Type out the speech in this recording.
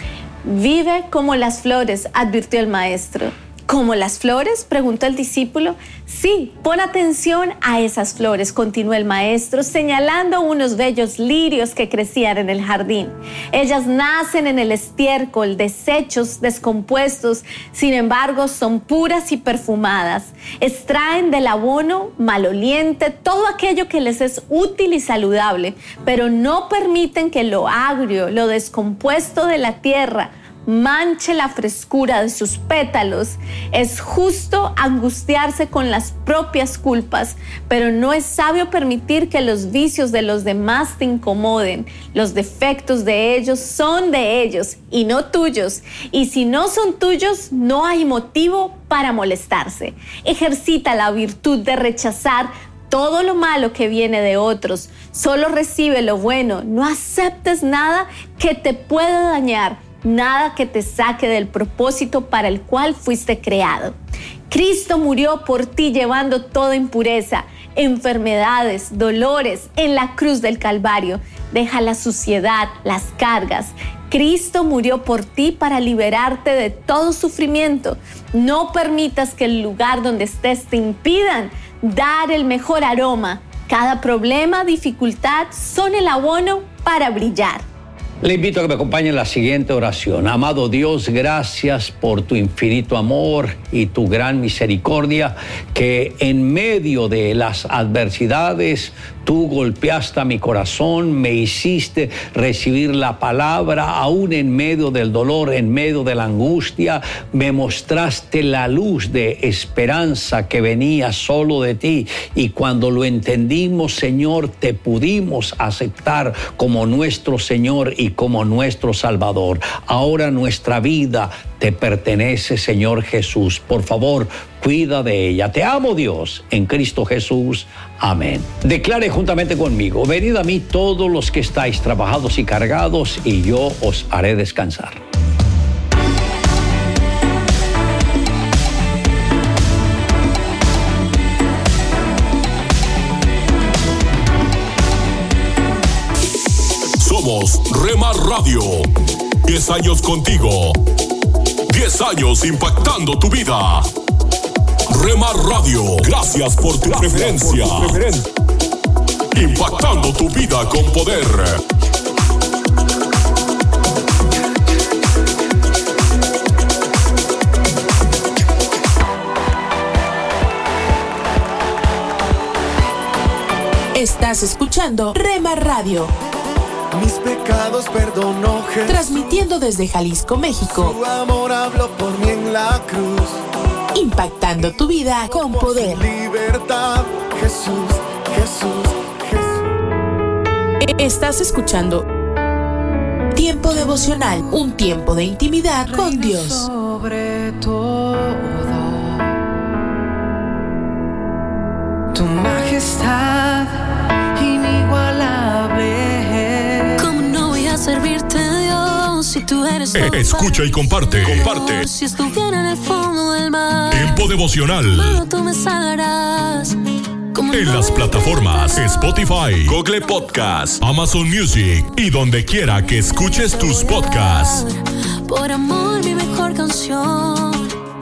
Vive como las flores, advirtió el maestro. ¿Como las flores? preguntó el discípulo. Sí, pon atención a esas flores, continuó el maestro, señalando unos bellos lirios que crecían en el jardín. Ellas nacen en el estiércol, desechos, descompuestos, sin embargo son puras y perfumadas. Extraen del abono maloliente todo aquello que les es útil y saludable, pero no permiten que lo agrio, lo descompuesto de la tierra, manche la frescura de sus pétalos. Es justo angustiarse con las propias culpas, pero no es sabio permitir que los vicios de los demás te incomoden. Los defectos de ellos son de ellos y no tuyos. Y si no son tuyos, no hay motivo para molestarse. Ejercita la virtud de rechazar todo lo malo que viene de otros. Solo recibe lo bueno. No aceptes nada que te pueda dañar nada que te saque del propósito para el cual fuiste creado. Cristo murió por ti llevando toda impureza, enfermedades, dolores en la cruz del Calvario. Deja la suciedad, las cargas. Cristo murió por ti para liberarte de todo sufrimiento. No permitas que el lugar donde estés te impidan dar el mejor aroma. Cada problema, dificultad son el abono para brillar. Le invito a que me acompañe en la siguiente oración. Amado Dios, gracias por tu infinito amor y tu gran misericordia, que en medio de las adversidades Tú golpeaste mi corazón, me hiciste recibir la palabra, aún en medio del dolor, en medio de la angustia, me mostraste la luz de esperanza que venía solo de ti. Y cuando lo entendimos, Señor, te pudimos aceptar como nuestro Señor y como nuestro Salvador. Ahora nuestra vida te pertenece, Señor Jesús. Por favor, cuida de ella. Te amo, Dios, en Cristo Jesús. Amén. Declare juntamente conmigo, venid a mí todos los que estáis trabajados y cargados, y yo os haré descansar. Somos Remar Radio. 10 años contigo. 10 años impactando tu vida. Remar Radio, gracias por tu preferencia. Impactando tu vida con poder. Estás escuchando Rema Radio. Mis pecados perdonó Jesús. Transmitiendo desde Jalisco, México. Su amor habló por mí en la cruz. Impactando tu vida con poder. Libertad, Jesús, Jesús, Jesús. Estás escuchando Tiempo devocional, un tiempo de intimidad con Dios. Sobre todo, tu majestad si tú eres Eh, Escucha y comparte. Comparte. Si estuviera en el fondo del mar, Tiempo devocional. malo tú me salvarás. ¿Cómo En las plataformas Spotify, Google Podcast, Amazon Music y donde quiera que escuches tus podcasts. Por amor, mi mejor canción.